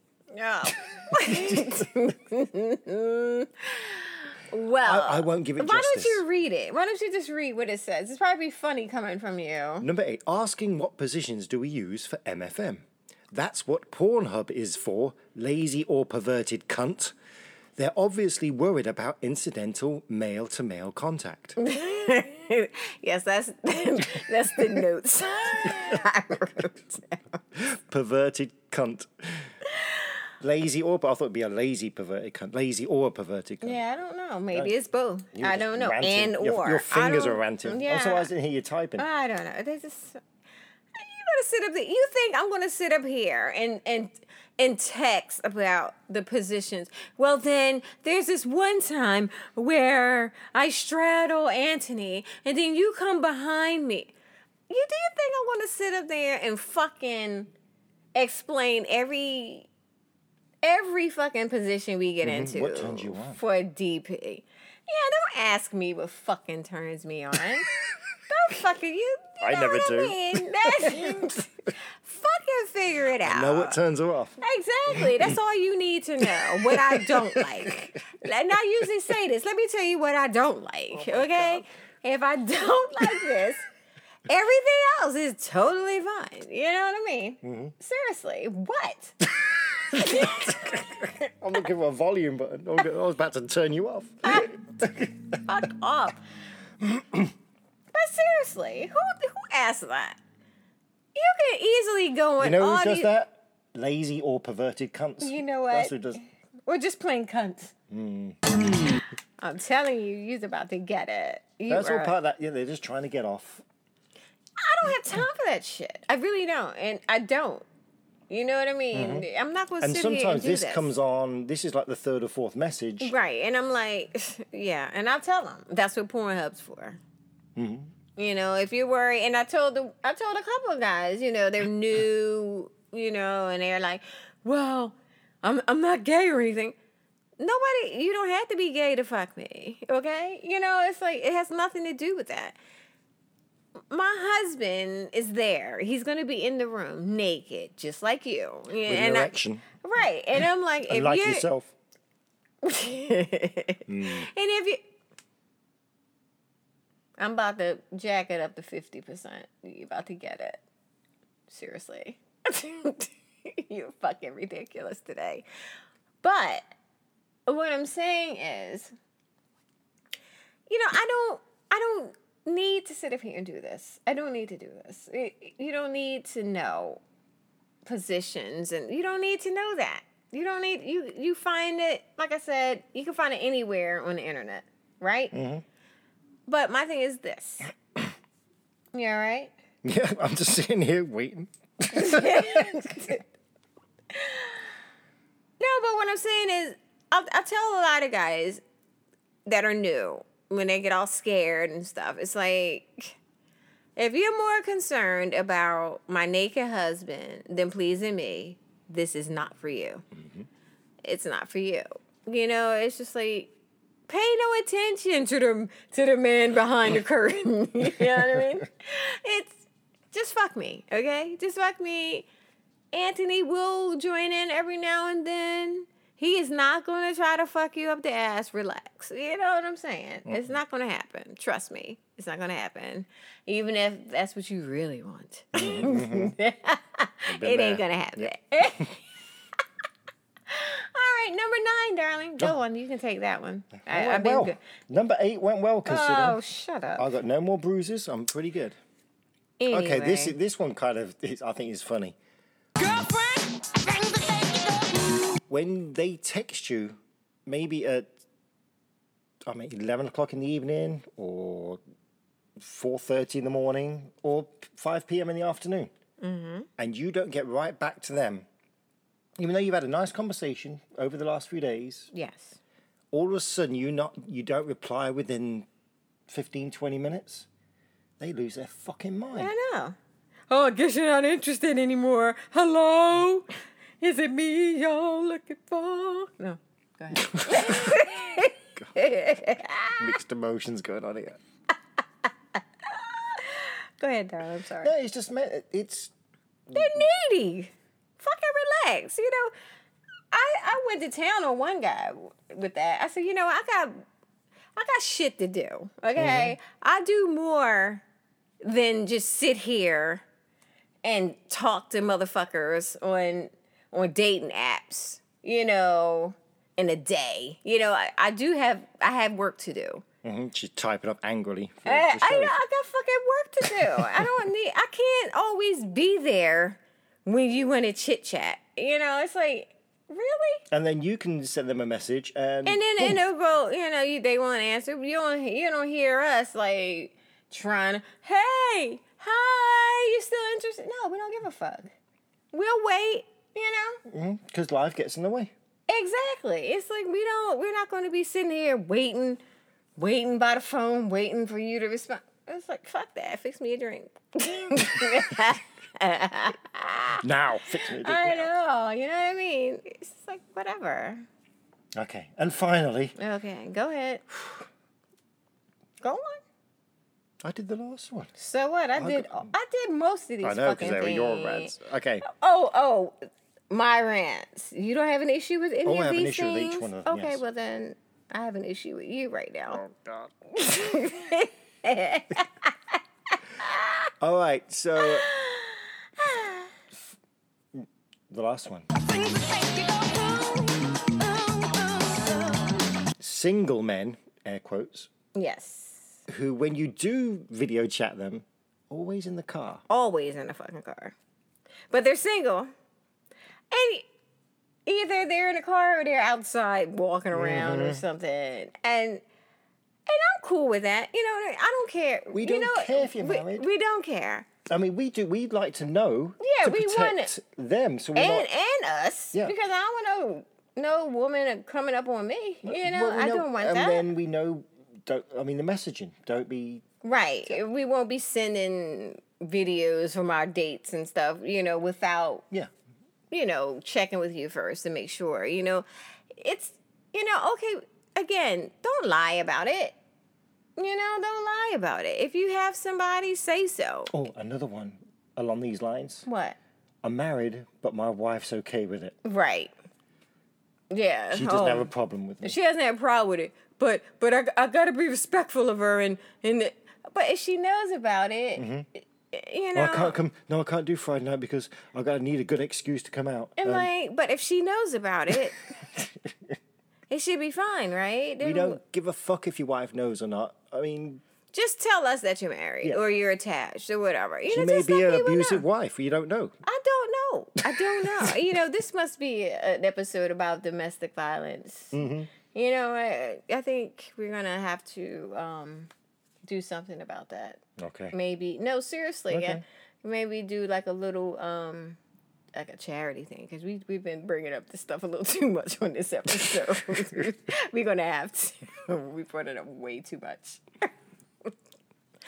No. Oh. well, I won't give it Why justice. don't you read it? Why don't you just read what it says? It's probably funny coming from you. Number eight, asking what positions do we use for MFM? That's what Pornhub is for, lazy or perverted cunt. They're obviously worried about incidental male to male contact. yes, that's that's the notes I wrote down. perverted cunt. Lazy or, but I thought it'd be a lazy perverted cunt. Lazy or a perverted cunt. Yeah, I don't know. Maybe it's both. You were I just don't know. ranting. And your, or Your I fingers don't- are ranting. Yeah. Also, I didn't hear you typing. I don't know. They just you gonna sit up there. You think I'm gonna sit up here and and and text about the positions? Well, then there's this one time where I straddle Anthony, and then you come behind me. You do you think I'm gonna sit up there and fucking explain every every fucking position we get into Mm-hmm. What turns you on? for DP? Yeah, don't ask me what fucking turns me on. But Go fucking you. you I know never what do. mean? That's- fucking figure it out. Know what turns her off. Exactly. That's all you need to know. What I don't like. And I usually say this. Let me tell you what I don't like. okay? If I don't like this, everything else is totally fine. You know what I mean? Mm-hmm. Seriously, what? I'm looking for a volume button. I'm go- I was about to turn you off. Fuck off. but seriously, who who asked that? You can easily go on You know all who does these- that? Lazy or perverted cunts. You know That's what? who does. We're just plain cunts. I'm telling you, you're about to get it. You Mm. That's all are- part of that. Yeah, they're just trying to get off. I don't have time for that shit. I really don't, and I don't. You know what I mean? I'm not going to Mm-hmm. And sit here and sometimes do this, comes on. This is like the third or fourth message. right, and I'm like, yeah, and I tell them that's what Pornhub's for. Mm-hmm. You know, if you're worried, and I told the I told a couple of guys, you know, they're new, you know, and they're like, well, I'm I'm not gay or anything. Nobody, you don't have to be gay to fuck me, okay? You know, it's like it has nothing to do with that. my husband is there. He's gonna be in the room naked, just like you. Yeah, With an and I- erection. right. And I'm like, if And like you yourself. and if you I'm about to jack it up to fifty percent. You about to get it. Seriously. You're fucking ridiculous today. But what I'm saying is, you know, I don't I don't need to sit up here and do this. I don't need to do this. Y- You don't need to know positions and you don't need to know that. You don't need you you find it like I said, you can find it anywhere on the internet, right? But my thing is this. You all right? Yeah, I'm just sitting here waiting. No, but what I'm saying is, I, I tell a lot of guys that are new when they get all scared and stuff. It's like, if you're more concerned about my naked husband than pleasing me, this is not for you. It's not for you. You know, it's just like, pay no attention to the to the man behind the curtain. you know what I mean? It's just fuck me, okay? Just fuck me. Anthony will join in every now and then. He is not going to try to fuck you up the ass. Relax. You know what I'm saying? It's not going to happen. Trust me. It's not going to happen. Even if that's what you really want. it ain't there. going to happen. All right, number nine, darling. Oh. Go on. You can take that one. I, I've went been well. good. Number eight went well Oh, considering. shut up. I got no more bruises. I'm pretty good. Okay, this is, this one kind of is, I think is funny. When they text you, maybe at I mean eleven o'clock in the evening, or four thirty in the morning, or five p.m. in the afternoon, Mm-hmm. and you don't get right back to them, even though you've had a nice conversation over the last few days, Yes. all of a sudden you not you don't reply within 15, 20 minutes, they lose their fucking mind. I know. Oh, I guess you're not interested anymore. Hello? Is it me y'all looking for? No. Go ahead. mixed emotions going on here. Go ahead, darling. I'm sorry. No, it's just meant it's They're needy. Fucking relax. You know, I, I went to town on one guy w- with that. I said, you know, I got I got shit to do. Okay. I do more than just sit here and talk to motherfuckers on on dating apps, you know, in a day. You know, I, I do have I have work to do. Mhm, she's typing up angrily. For, I, for Eh, I, show. know, I got fucking work to do. I don't need. I can't always be there when you want to chit chat. You know, it's like really. and then you can send them a message and, And then and they'll go. You know, you, they won't answer. You don't. You don't hear us like trying. to, Hey, hi. You still interested? No, we don't give a fuck. We'll wait. You know. because life gets in the way. Exactly. It's like we don't we're not going to be sitting here waiting waiting by the phone waiting for you to respond. It's like fuck that. Fix me a drink. Now fix me. I know. You know what I mean? It's just like whatever. Okay, and finally, Okay, go ahead. Go on. I did the last one. So what? I did. I did most of these. I know because fucking they were your things. rants. Okay. Oh, oh, my rants. You don't have an issue with any Oh, I of have an these issue with things? each one of them, Okay, yes. well then, I have an issue with you right Oh, now. All right. So the last one. Single men, air quotes, Yes, who when you do video chat them, always in the car. always in a fucking car, but they're single, and either they're in a car or they're outside walking around Mm-hmm. or something, and. And I'm cool with that. You know, I don't care. We You don't know, care if you're we- married. We don't care. I mean, we do. We'd like to know. Yeah, to we protect wanna- them. So we're and not. and us Yeah. because I don't want no no woman coming up on me. You know, Well, we I don't want and that. then we know. Don't. I mean, the messaging. Don't be. right, we won't be sending videos from our dates and stuff. You know, without Yeah. you know checking with you first to make sure. You know, it's you know okay. Again, don't lie about it. You know, don't lie about it. If you have somebody, say so. Oh, another one along these lines. What? I'm married, but my wife's okay with it. Right. Yeah. She doesn't oh. have a problem with me. She doesn't have a problem with it, but but I, I gotta be respectful of her and and but if she knows about it, you know. Mm-hmm. Well, I can't come. No, I can't do Friday night because I gotta need a good excuse to come out. and Um, like, but if she knows about it, it should be fine, right? we Then don't give a fuck if your wife knows or not. I mean, Just tell us that you're married Yeah. or you're attached or whatever. You she know, may just be let an people abusive know. wife. You don't know. I don't know. I don't know. you know, this must be an episode about domestic violence. Mm-hmm. You know, I, I think we're gonna have to um, do something about that. Okay. maybe no seriously yeah. Okay. maybe do like a little um like a charity thing because we, we've been bringing up this stuff a little too much on this episode we're gonna have to we brought it up way too much